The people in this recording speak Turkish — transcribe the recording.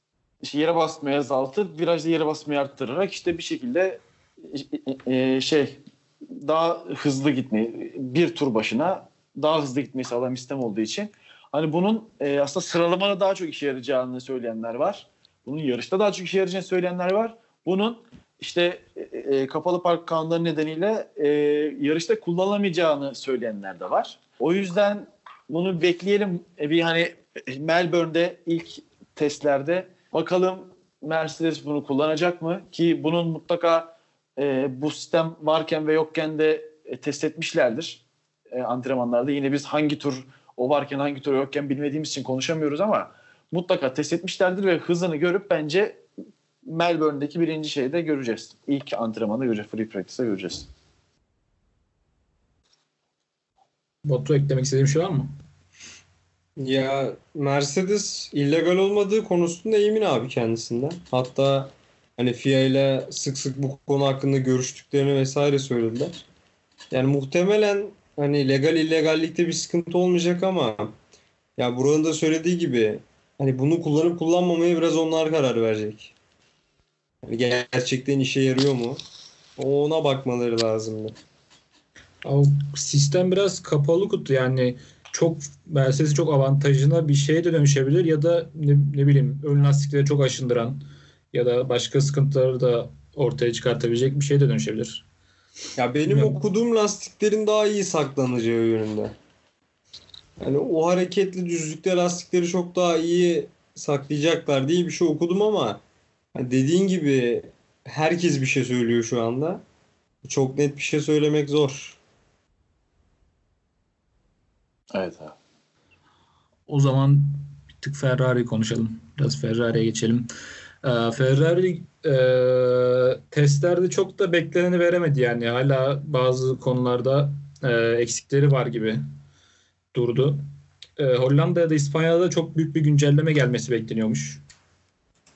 işte yere basmayı azaltıp virajda yere basmayı arttırarak işte bir şekilde e, e, şey daha hızlı gitmeyi bir tur başına daha hızlı gitmeyi sağlayan bir sistem olduğu için hani bunun e, aslında sıralamada daha çok işe yarayacağını söyleyenler var. Bunun yarışta daha çok işe yarayacağını söyleyenler var. Bunun işte e, e, kapalı park kanunları nedeniyle e, yarışta kullanılamayacağını söyleyenler de var. O yüzden bunu bekleyelim. E, bir hani Melbourne'de ilk testlerde bakalım Mercedes bunu kullanacak mı? Ki bunun mutlaka e, bu sistem varken ve yokken de e, test etmişlerdir e, antrenmanlarda. Yine biz hangi tur o varken hangi tur yokken bilmediğimiz için konuşamıyoruz ama mutlaka test etmişlerdir ve hızını görüp bence Melbourne'deki birinci şeyde göreceğiz. İlk antrenmanda göreceğiz. Free practice'de göreceğiz. Batu eklemek istediğim şey var mı? Ya Mercedes illegal olmadığı konusunda emin abi kendisinden. Hatta hani FIA ile sık sık bu konu hakkında görüştüklerini vesaire söylediler. Yani muhtemelen hani legal illegallikte bir sıkıntı olmayacak ama ya buranın da söylediği gibi hani bunu kullanıp kullanmamaya biraz onlar karar verecek. Hani gerçekten işe yarıyor mu? Ona bakmaları lazımdı. Sistem biraz kapalı kutu yani çok Mercedes'in çok avantajına bir şeye de dönüşebilir ya da ne, ne bileyim ön lastikleri çok aşındıran ya da başka sıkıntıları da ortaya çıkartabilecek bir şeye de dönüşebilir. Ya benim Bilmiyorum. okuduğum lastiklerin daha iyi saklanacağı yönünde. Yani o hareketli düzlükte lastikleri çok daha iyi saklayacaklar diye bir şey okudum ama dediğin gibi herkes bir şey söylüyor şu anda. Çok net bir şey söylemek zor. Evet abi. O zaman bir tık Ferrari konuşalım. Biraz Ferrari'ye geçelim. Ee, Ferrari e, testlerde çok da bekleneni veremedi yani. Hala bazı konularda e, eksikleri var gibi durdu. E, Hollanda ya da İspanya'da da çok büyük bir güncelleme gelmesi bekleniyormuş.